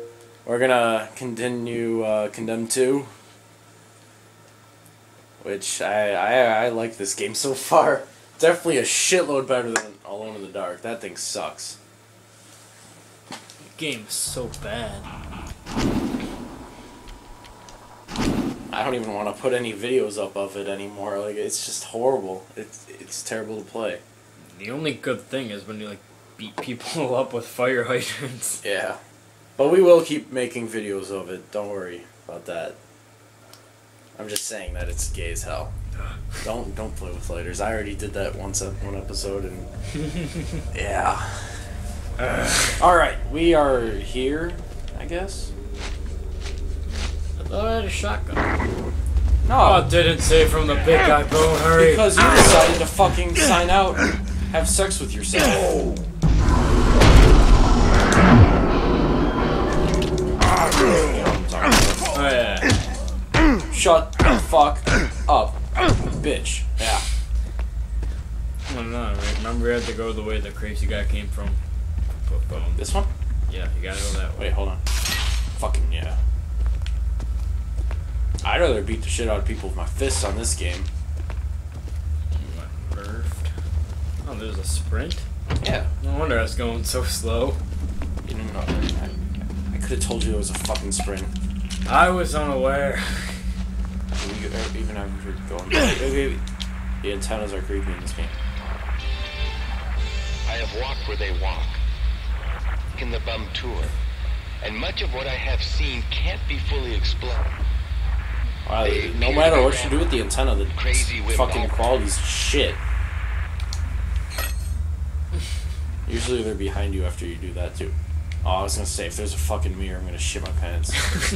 we're gonna continue uh, Condemned 2. Which I, I, I like this game so far. Definitely a shitload better than Alone in the Dark. That thing sucks. The game is so bad. I don't even want to put any videos up of it anymore. Like it's just horrible. It's it's terrible to play. The only good thing is when you like beat people up with fire hydrants. Yeah. But we will keep making videos of it. Don't worry about that. I'm just saying that it's gay as hell. Don't don't play with lighters. I already did that once at one episode and yeah. All right, we are here, I guess. I thought I had a shotgun. No, Oh, didn't say from the big guy bone. Hurry. because you decided to fucking sign out, have sex with yourself. Oh yeah. Shut the fuck up, bitch. Yeah. I don't know. Remember, we had to go the way the crazy guy came from. Put bone. This one? Yeah, you gotta go that way. Wait, hold on. Fucking yeah. I'd rather beat the shit out of people with my fists on this game. You got nerfed. Oh, there's a sprint. Yeah. No wonder I was going so slow. You know, I, I could have told you it was a fucking sprint. I was unaware. We- uh, Even if we're going. wait, wait, wait. The antennas are creepy in this game. I have walked where they walk, in the bum tour, and much of what I have seen can't be fully explained. Wow, no matter what you do with the antenna, the crazy fucking off. quality's shit. Usually they're behind you after you do that too. Oh, I was gonna say, if there's a fucking mirror, I'm gonna shit my pants.